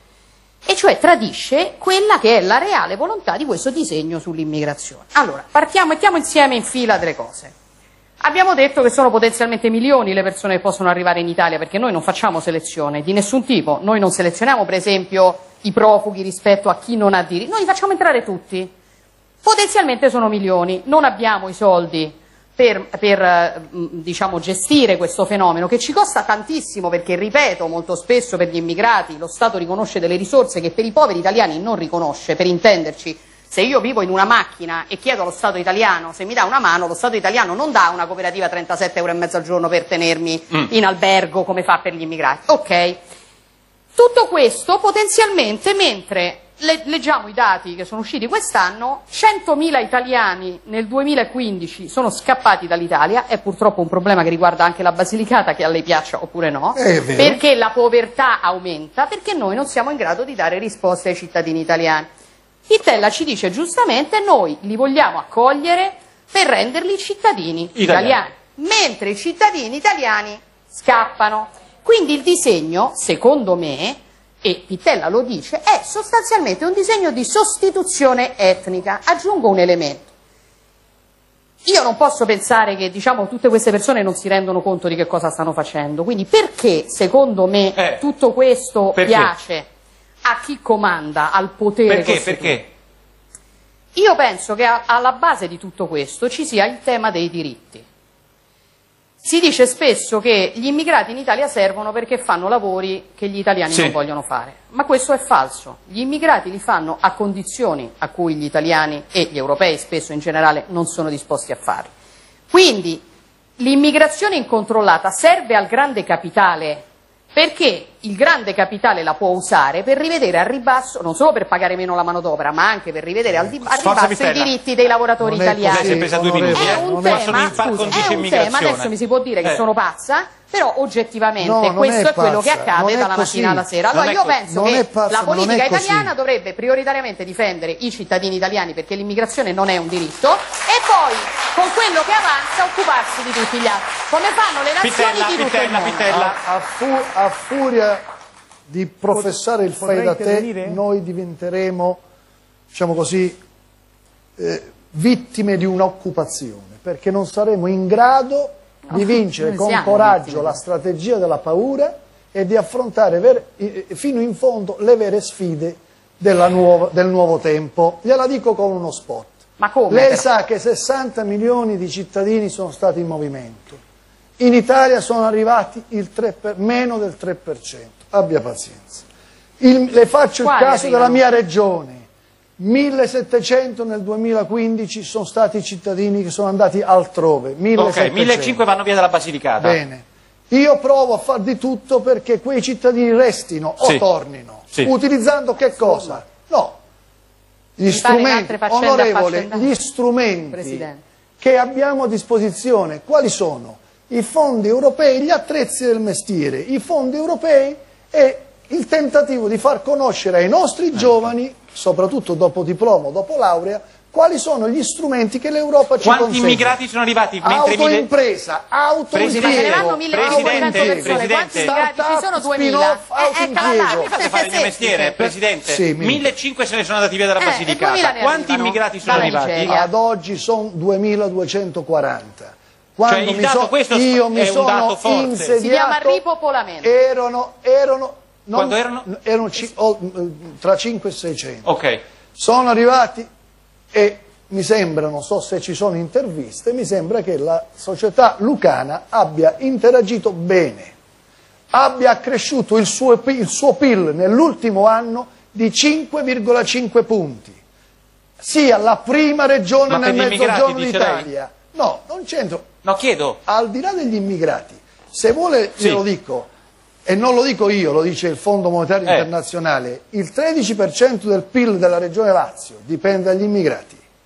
E cioè tradisce quella che è la reale volontà di questo disegno sull'immigrazione. Allora, partiamo, mettiamo insieme in fila delle cose. Abbiamo detto che sono potenzialmente milioni le persone che possono arrivare in Italia, perché noi non facciamo selezione di nessun tipo. Noi non selezioniamo, per esempio, i profughi rispetto a chi non ha diritti. Noi li facciamo entrare tutti. Potenzialmente sono milioni. Non abbiamo i soldi per, per eh, diciamo, gestire questo fenomeno, che ci costa tantissimo, perché, ripeto, molto spesso per gli immigrati lo Stato riconosce delle risorse che per i poveri italiani non riconosce, per intenderci se io vivo in una macchina e chiedo allo Stato italiano se mi dà una mano, lo Stato italiano non dà una cooperativa 37 euro e mezzo al giorno per tenermi mm. in albergo come fa per gli immigrati. Ok. Tutto questo potenzialmente mentre le, leggiamo i dati che sono usciti quest'anno, 100.000 italiani nel 2015 sono scappati dall'Italia, è purtroppo un problema che riguarda anche la Basilicata, che a lei piaccia oppure no, perché la povertà aumenta, perché noi non siamo in grado di dare risposte ai cittadini italiani. Pittella ci dice giustamente noi li vogliamo accogliere per renderli cittadini italiani, italiani mentre i cittadini italiani scappano. Quindi il disegno, secondo me, e Pittella lo dice, è sostanzialmente un disegno di sostituzione etnica. Aggiungo un elemento. Io non posso pensare che diciamo, tutte queste persone non si rendono conto di che cosa stanno facendo, quindi perché secondo me eh, tutto questo perché? piace a chi comanda, al potere Perché? Perché? Io penso che alla base di tutto questo ci sia il tema dei diritti. Si dice spesso che gli immigrati in Italia servono perché fanno lavori che gli italiani sì. non vogliono fare, ma questo è falso. Gli immigrati li fanno a condizioni a cui gli italiani e gli europei spesso in generale non sono disposti a fare. Quindi l'immigrazione incontrollata serve al grande capitale perché il grande capitale la può usare per rivedere al ribasso, non solo per pagare meno la manodopera, ma anche per rivedere al, al ribasso i diritti dei lavoratori italiani. Così, è un tema, scusi, è un tema, adesso mi si può dire che eh. sono pazza, però oggettivamente no, questo è, è, quello che accade dalla mattina alla sera. Allora io penso che pazza, la politica italiana dovrebbe prioritariamente difendere i cittadini italiani perché l'immigrazione non è un diritto e poi con quello che avanza occuparsi di tutti gli altri. Come fanno le nazioni Pitella, di tutto Pitella, il mondo. Pitella. A, a, fu a furia di professare il fai da te, noi diventeremo, diciamo così, eh, vittime di un'occupazione, perché non saremo in grado di vincere con coraggio la strategia della paura e di affrontare fino in fondo le vere sfide nuova, del nuovo tempo. Gliela dico con uno spot. Ma come? Lei sa che 60 milioni di cittadini sono stati in movimento. In Italia sono arrivati per, meno del 3%. Abbia pazienza. Il, le faccio Quali il caso della mia regione. 1700 nel 2015 sono stati i cittadini che sono andati altrove. 1700. Ok, 1500 vanno via dalla Basilicata. Bene. Io provo a far di tutto perché quei cittadini restino o sì. tornino. Sì. Utilizzando che cosa? No. Gli strumenti, onorevole, gli strumenti Presidente. che abbiamo a disposizione, quali sono? I fondi europei, gli attrezzi del mestiere, i fondi europei e il tentativo di far conoscere ai nostri ecco. giovani soprattutto dopo diploma, dopo laurea, quali sono gli strumenti che l'Europa ci Quanti consegna. Quanti immigrati sono arrivati? Autoimpresa, autoimpiego. Presidente, Presidente, quanti immigrati ci sono 2000? Autoimpiego. Eh, fate fare il mio mestiere, Presidente. Sì, 1500 se ne sono andati via dalla eh, Basilicata. Quanti immigrati sono arrivati? Ad oggi sono 2240. Quando cioè, mi so, questo io mi sono insediato, si chiama ripopolamento. Erano, erano non, Quando erano? Erano oh, tra 5 e 600. Ok. Sono arrivati e mi sembra, non so se ci sono interviste, mi sembra che la società lucana abbia interagito bene, abbia accresciuto il suo, il suo PIL nell'ultimo anno di 5,5 punti, sia la prima regione Ma nel mezzogiorno d'Italia. No, non c'entro. No, chiedo. Al di là degli immigrati, se vuole, sì. glielo dico, e non lo dico io, lo dice il Fondo Monetario eh. Internazionale, il 13% del PIL della regione Lazio dipende dagli immigrati,